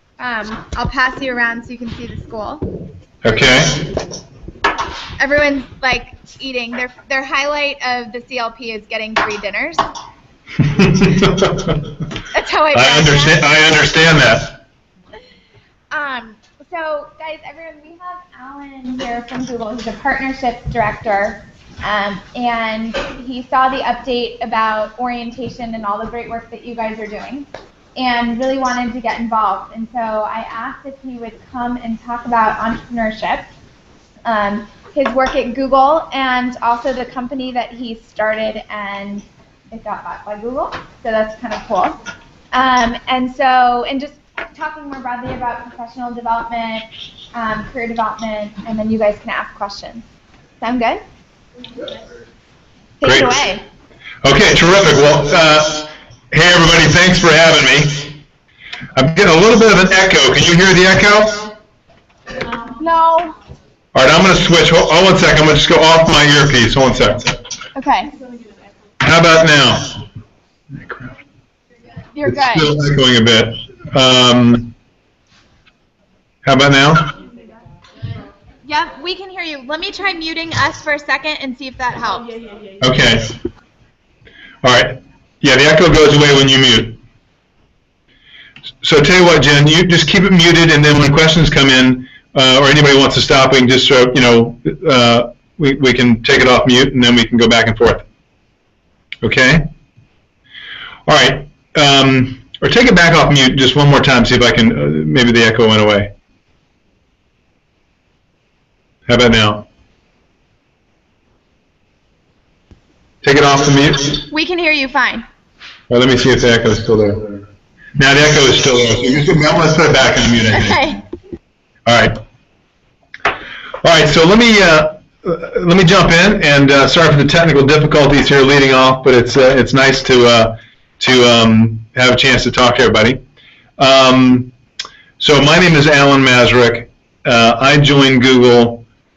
Um, I'll pass you around so you can see the school. Okay. Everyone's like eating. Their their highlight of the CLP is getting free dinners. That's how I. I understand, that. I understand that. Um, so, guys, everyone, we have Alan here from Google. He's a partnership director. Um, and he saw the update about orientation and all the great work that you guys are doing and really wanted to get involved. And so I asked if he would come and talk about entrepreneurship, um, his work at Google, and also the company that he started and it got bought by Google. So that's kind of cool. Um, and so, and just talking more broadly about professional development, um, career development, and then you guys can ask questions. Sound good? Take Great. it away. Okay, terrific. Well, uh, hey, everybody, thanks for having me. I'm getting a little bit of an echo. Can you hear the echo? No. All right, I'm going to switch. Hold, hold one second. I'm going to just go off my earpiece. Hold one second. Okay. How about now? You're It's good. Still echoing a bit. Um, how about now? Yep, we can hear you. Let me try muting us for a second and see if that helps. Okay. All right. Yeah, the echo goes away when you mute. So tell you what, Jen, you just keep it muted, and then when questions come in, uh, or anybody wants to stop, we can just, uh, you know, uh, we, we can take it off mute, and then we can go back and forth. Okay? All right. Um, or take it back off mute just one more time, see if I can, uh, maybe the echo went away. How about now? Take it off the mute. We can hear you fine. Well, let me see if the echo is still there. Now the echo is still there. So you can, let's put it back in the mute. Okay. All right. All right. So let me uh, let me jump in and uh, sorry for the technical difficulties here leading off, but it's uh, it's nice to uh, to um, have a chance to talk to everybody. Um, so my name is Alan Masarek. Uh, I joined Google